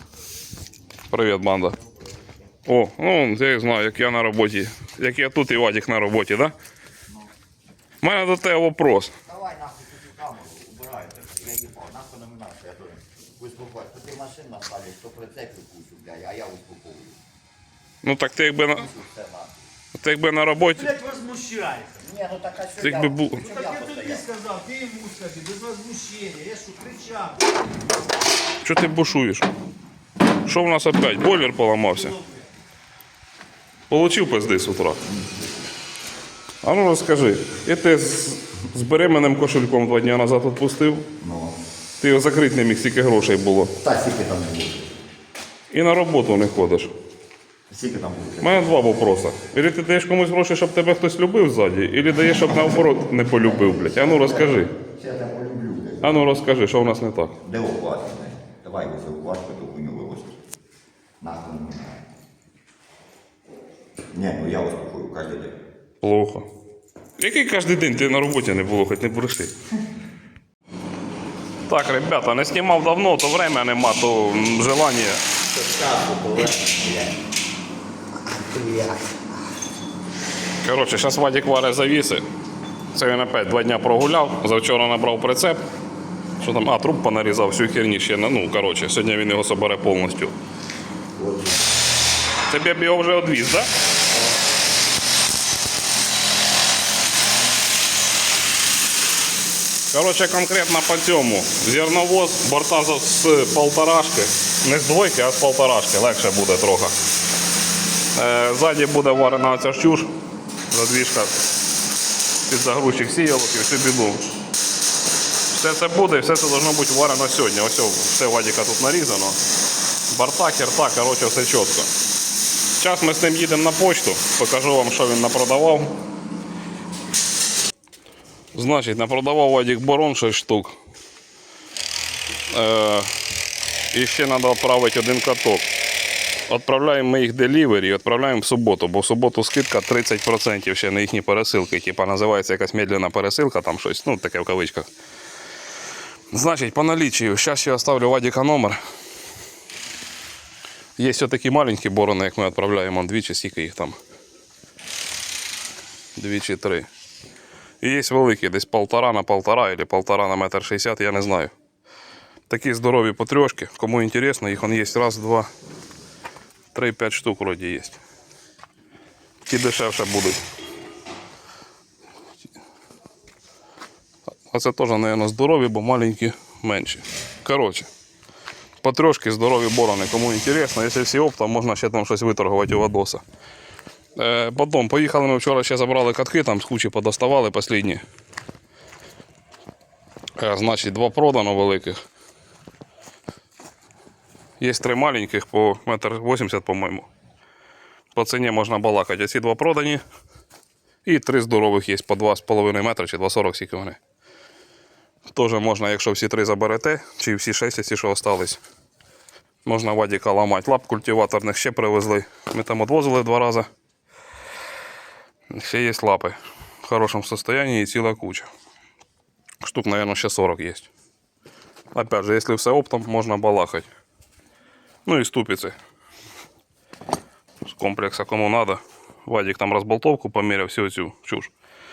Привіт, банда. О, ну я знаю, як я на роботі. Як я тут і Вадик на роботі, да? У мене до тебе вопрос. Давай нахуй цю камеру, убирайте. Я їбав, нахуй номінація, я то вислухаю. Ти машин наставиш, то прицепів кучу, блядь, а я успокоюю. Ну так ти якби на, ти якби на роботі. Блять, возмущайся. Ні, ну так а що Ти я... якби був- Ну так я тобі сказав, ти йому скажи, без возмущення. Я що кричав. Що ти бушуєш? Що в нас опять? Бойлер поламався. Получив пизди з утра. А ну розкажи, і ти з, з беременним кошельком два дні назад відпустив? Ну, Ти його закрити не міг, стільки грошей було. та скільки там не було? І на роботу не ходиш. Скільки там У мене два вопроси. Ілі ти даєш комусь гроші, щоб тебе хтось любив ззаді, ілі даєш, щоб наоборот не полюбив, блядь. А ну розкажи. Я тебе полюблю, блядь. А ну розкажи, що в нас не так. Де оплата, блядь? Давай ось оплатку, то хуйню вивозь. Нахуй не. Ні, ну я вас успокою кожен день. Плохо. Який кожен день ти на роботі не було, хоч не бреши. Так, ребята, не знімав давно, то время нема, то м, желання. Коротше, зараз Вадик варе завіси. Це він опять два дня прогуляв. Завчора набрав прицеп. Що там? А, труп понарізав, всю херні ще. Ну, коротше, сьогодні він його собере повністю. Тебе б його вже одвіз, так? Да? Коротше, конкретно по цьому. Зерновоз, борта з полторашки. Не з двойки, а з полторашки. Легше буде трохи. Е, ззаді буде варена оця ж чуш. Задвіжка під загрузчик і всю біду. Все це буде, і все це должно бути варено сьогодні. Ось все Вадіка тут нарізано. Борта, херта, коротше, все чітко. Зараз ми з ним їдемо на почту, покажу вам, що він напродавав. Значить, напродавав Вадик Борон 6 штук. Е, і ще треба відправити один каток. Відправляємо ми їх делівері, відправляємо в суботу, бо в суботу скидка 30% ще на їхні пересилки. Типа називається якась медленна пересилка, там щось, ну таке в кавичках. Значить, по налічію, зараз я оставлю Вадіка номер. Є ось такі маленькі борони, як ми відправляємо двічі, скільки їх там. Двічі три. І є великі, десь полтора на полтора або полтора на метр шістдесят, я не знаю. Такі здорові потрьошки. Кому інтересно, їх є раз, два, три, п'ять штук вроді є. Ті дешевше будуть. А це теж, мабуть, здорові, бо маленькі менші. Коротше, потрьошки здорові борони. Кому інтересно, якщо всі оптом, можна ще там щось виторгувати у Вадоса. Е, Потім поїхали ми вчора ще забрали катки, там з кучі подоставали останні. Е, Значить, два продано великих. Є три маленьких по метр 80, по-моєму. По ціні можна балакати. А два продані. І три здорових є по 2,5 метра чи 2,40 скільки вони. Теж можна, якщо всі три заберете, чи всі шесть, ці, що остались. Можна вадіка ламати. Лап культиваторних ще привезли. Ми там відвозили два рази. Ще є лапи. В хорошем состоянии и ціла куча. Штук, наверное, ще 40 есть. Опять же, если все оптом, можно балахать. Ну и ступицы. С комплекса кому надо. Вадик там разболтовку померил, всю эту чушь.